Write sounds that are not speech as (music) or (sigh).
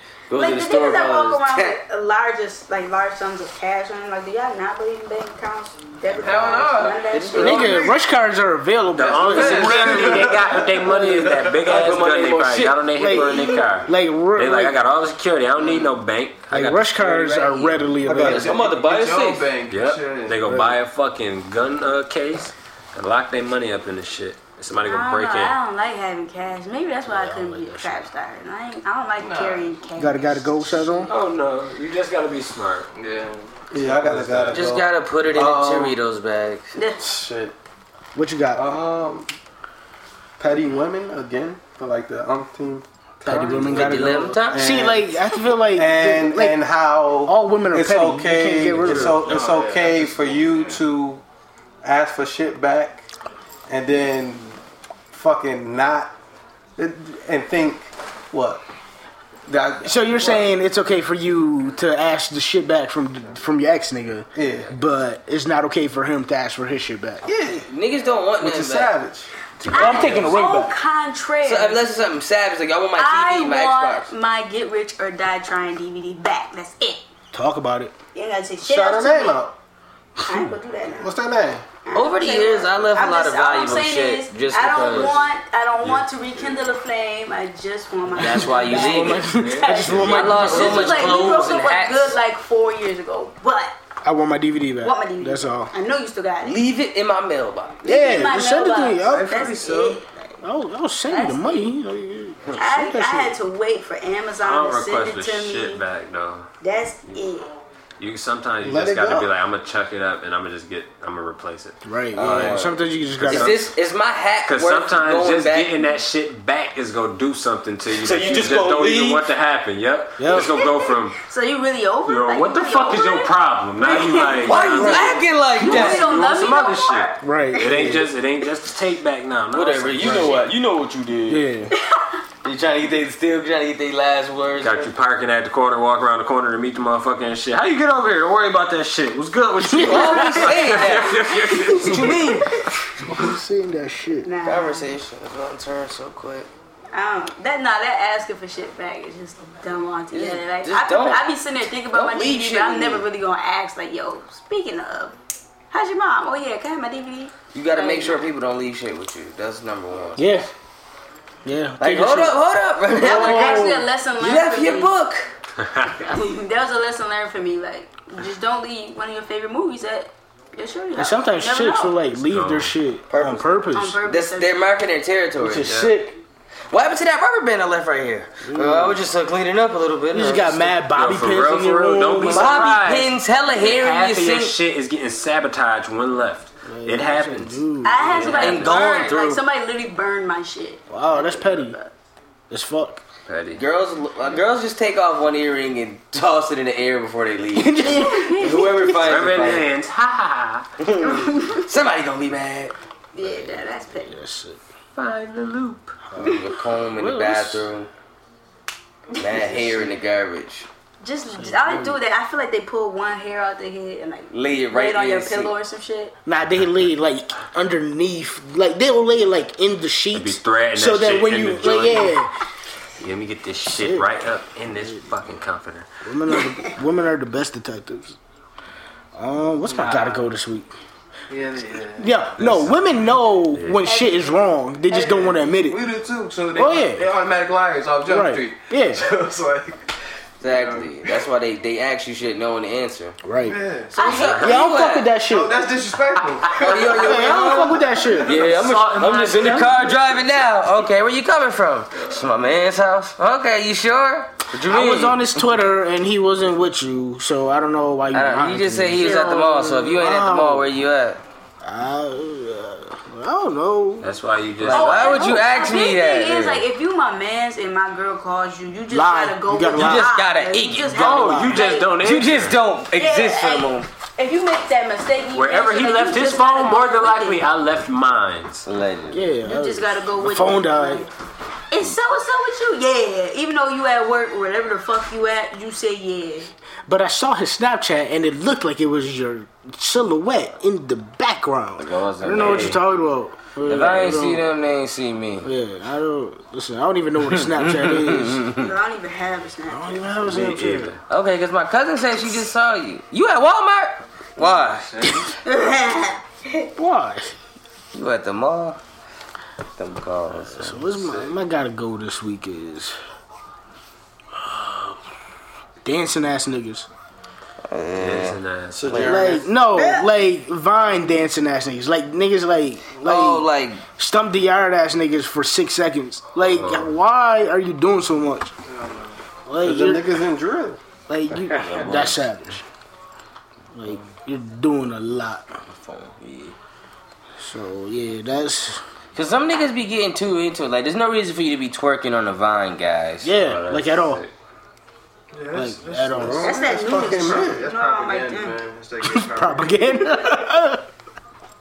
Go Like to the the store niggas that walk with around stacks. with uh, largest, like large sums of cash on them, like, do y'all not believe in bank accounts? Debit Hell no. cards, none of that shit? Nigga, rush cards are available. The only That's security they got with their money is that big ass Like, my gun they name on probably shit. got on their hip or in their car. Like, ru- They like, I like, got all the security. I don't need no bank. I like got rush cards right are here. readily available. I'm about to buy a It's your safe. bank. Yep. shit. They gonna buy a fucking gun uh, case and lock their money up in the shit. And somebody I gonna don't, break in. know, Oh, I don't like having cash. Maybe that's why I couldn't be a trap star. And I, ain't, I don't like carrying cash. Got a got a gold set on. Oh no, you just gotta be smart. Yeah. Yeah, I gotta gotta Just go. gotta put it in Um, a Doritos bag. shit. What you got? Um, petty women again for like the umpteenth Petty time. women gotta Like go. eleven times. See, like I feel like and like, and how all women are it's petty. You okay. can't get rid of it's, it. o- Oh, it's No, yeah, okay that's for you to ask for shit back, and then fucking not and think what that. So you're saying it's okay for you to ask the shit back from from your ex nigga, Yeah. but it's not okay for him to ask for his shit back. yeah, Niggas don't want which nothing is back. savage. I'm taking the ring Au back. contraire. So unless it's something savage, like I want my I TV, my Xbox. want my Get Rich or Die Trying DVD back. That's it. Talk about it. You ain't gotta say shit Shout else her to name me. out. I ain't gonna do that now. What's that name? Over the years, I left a I'm lot just- of all I'm valuable saying shit is, just I don't because. want, I don't want to rekindle the flame. I just want my. That's why you (laughs) leave. (laughs) I just want my lost so much like, you clothes broke and up like good hats. like four years ago, but I want my DVD back. what my DVD? That's all. I know you still got it. Leave it in my mailbox. In my Yeah, just send it to me. mailbox. I'll, Oh, That's it. I'll, I'll send you the money. Like, I, send I had that to wait for I Amazon don't to send request the it to me. shit back though. That's it. You sometimes you Let just it gotta go. be like, I'm gonna chuck it up and I'm gonna just get, I'm gonna replace it. shit. Right. yeah. Sometimes you just gotta. Uh, Is this is my hat worth Cause sometimes going just back? getting that shit back is gonna do something to you. So that you just gonna don't even leave? want to happen. Yep. Yep. It's gonna go from So you really over? yo, Like, what the you fuck is over your it? problem? Now you like, (laughs) Why you acting like you really want, that? don't you want love me some no other more? shit. right. It ain't just it ain't just the take back now. No, Whatever. it's You like, know what? You know what you did. Yeah. You trying to get (laughs) they still trying to get their last words. Got you parking at the corner, walk around the corner to meet the motherfucker and shit. How (laughs) you get over here? Don't worry about that shit. What's good with you? Always saying (laughs) that. what you mean? I'm saying that shit. Nah, Conversation is going to turn so quick. I don't- that nah, that asking for shit back is just dumb altogether. Just- like just I, be- don't. I be sitting there thinking about Don't my leave DVD, shit but I'm with never me. really gonna ask like, yo, speaking of, how's your mom? Oh yeah, can I have my DVD? You got to make sure people don't leave shit with you. That's number one. Yeah. Yeah. Like, Take your hold shit. up, hold up. (laughs) That was actually a lesson learned. You left for your me. book. (laughs) that was a lesson learned for me. Like, just don't leave one of your favorite movies at your (laughs) shorty. And house. sometimes Never chicks know. will like leave their Purpose. shit on Purpose. purpose. on purpose. That's, they're marking their territory. It's just Yeah. sick. Mm. What happened to that rubber band I left right here? Well, I was just uh, cleaning up a little bit. You just got mad Bobby Yo, for pins real, in for your real, room. don't be Bobby- surprised. Bobby pins hella hair and Half of you your sing. shit is getting sabotaged when left. It happens. I had somebody And burn, going through. like somebody literally burned my shit. Wow, that's petty. As fuck. Petty. Girls, uh, girls just take off one earring and toss it in the air before they (laughs) leave. Whoever finds it, Whoever it finds is, ha ha. (laughs) Somebody gonna be mad. Yeah, that, that's petty. That's it. Find the loop. a comb in the Well, it's- bathroom. Mad hair in the garbage. Just I do that. I feel like they pull one hair out their head and like Lay it lay right it on in your the seat. pillow or some shit. Nah, they lay like underneath, like they'll lay like in the sheets. Be threading so that, that shit when in you, the joint. like, yeah, Let me get this shit right up in this fucking comforter. women are the, (laughs) women are the best detectives. Um, what's my gotta go this week? Yeah, yeah. Yeah, no, women know when shit is wrong. They just don't want to admit it. We do too. So they, Oh, yeah. they automatic liars off Jump Right. Street. Yeah. (laughs) So it's like, Exactly. That's why they, they ask you shit knowing the answer. Right. yeah. So what's up? Yeah, I don't You fuck at? with Oh, that shit. No, that's disrespectful. (laughs) Oh, yo, yo, Yeah, I don't yo. fuck with that shit. Yeah, I'm, a, I'm just in the car driving now. Okay, where you coming from? It's my man's house. Okay, you sure? What you mean? I was on his Twitter and he wasn't with you, so I don't know why you. I don't, lying you to just me. said Uh, he was at the mall. So if you ain't at the mall, where you at? I, uh, I don't know. That's why you just. Like, why would you ask The me big that? thing is like nigga? if you my man's and my girl calls you, you just Lie. gotta go. You gotta with lie. the You just lie. gotta Like, eat. You just You gotta gotta lie. lie. Oh, You just don't You just don't exist for Yeah, a like, moment. If you make that mistake, you Wherever make he it, left you his just gotta phone, go more than with likely it. I left mine. Legend. Yeah, You just gotta go my with phone it. died. It's so and so with you, yeah. Even though you at work, wherever the fuck you at, you say yeah. But I saw his Snapchat and it looked like it was your silhouette in the background. I I don't know what you're talking about. oh, If I ain't don't- see them, they ain't see me. Yeah, I don't. Listen, I don't even know what (laughs) a Snapchat is. Girl, I don't even have a Snapchat. I don't even have a Snapchat. Okay, because my cousin said she just saw you. You at Walmart? (laughs) Why? Why? You at the mall? Them calls. So what's my, my gotta go this week is uh, dancing ass niggas. Dancing ass. Like no, like Vine dancing ass niggas. Like niggas like like, Oh, like stump the yard ass niggas for six seconds. Like Uh-huh. why are you doing so much? Like The you're, niggas in drill. like (laughs) you that's savage. Like you're doing a lot. So yeah, that's Cause some niggas be getting too into it. Like, there's no reason for you to be twerking on the vine, guys. Oh, yeah, like at all. Like at all. That's that new fucking shit. man. That's No, I like propaganda, that. man. That's that good propaganda.